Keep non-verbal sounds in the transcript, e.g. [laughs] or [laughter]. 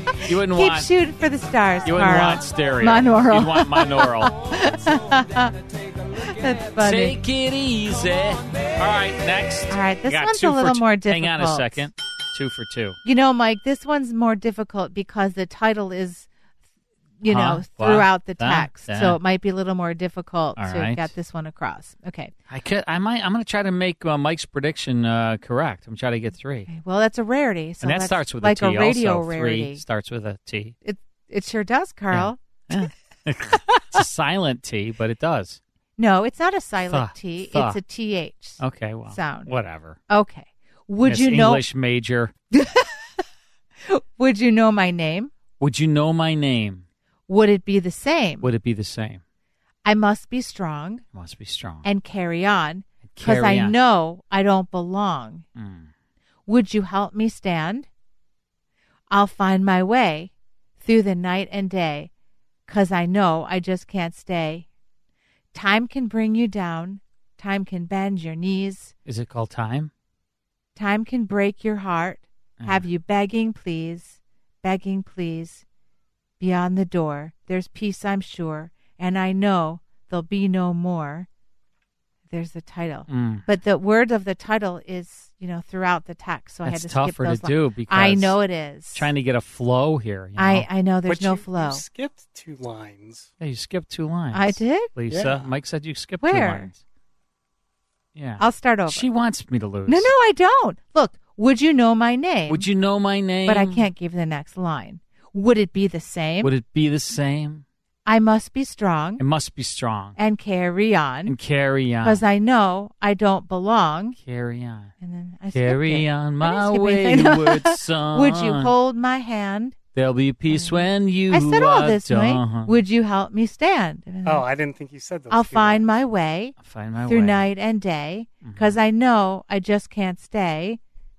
you wouldn't keep want shooting for the stars. you wouldn't Carl. want stereo. Monaural. You'd want monaural. [laughs] That's funny. Take it easy. All right, Ah, next. All right, this Got one's two a for little two. more Hang on a difficult. second. Two for two. You know, Mike, this one's more difficult because the title is, you Huh? know, Wha- throughout the that- text, that. so it might be a little more difficult All to right. get this one across. Okay, I could. I might. I'm going to try to make uh, Mike's prediction uh, correct. I'm trying to get three, well, that's a rarity. So and that that's starts with like a T. a radio also, three rarity. starts with a T. It it sure does, Carl. It's a silent T, but it does. [laughs] No, it's not a silent Th- T. th- It's a th. Okay, well, sound. whatever. Okay. [laughs] Would Miss you know? English major? Would you know my name? Would you know my name? Would it be the same? Would it be the same? I must be strong I must be strong. and carry on because Carry I on. know I don't belong. Mm. Would you help me stand? I'll find my way through the night and day, 'cause I know I just can't stay. Time can bring you down, time can bend your knees, Is it called time? time can break your heart, Uh-huh. have you begging, please, begging, please. Beyond the door, there's peace, I'm sure, and I know there'll be no more. There's the title. Mm. But the word of the title is, you know, throughout the text, so I had That's to skip tougher to those do lines. because I know it is. Trying to get a flow here. you know? I I know there's But no you- you flow. skipped two lines. Yeah, you skipped two lines. I did? Lisa. Yeah. Mike said you skipped two Where? lines. Yeah. I'll start over. She wants me to lose. No, no, I don't. Look, would you know my name? Would you know my name? But I can't give the next line. Would it be the same? Would it be the same? I must be strong It must be strong. and carry on And carry on. because I know I don't belong. Carry on. And then I skipped Carry it. on I didn't my skip anything. wayward son. [laughs] Would you hold my hand? There'll be peace when you I said all are this, done. Mike. Would you help me stand? And then Oh, I didn't think you said those. I'll two find lines. my way I'll find my through way. Mm-hmm. night and day because I know I just can't stay.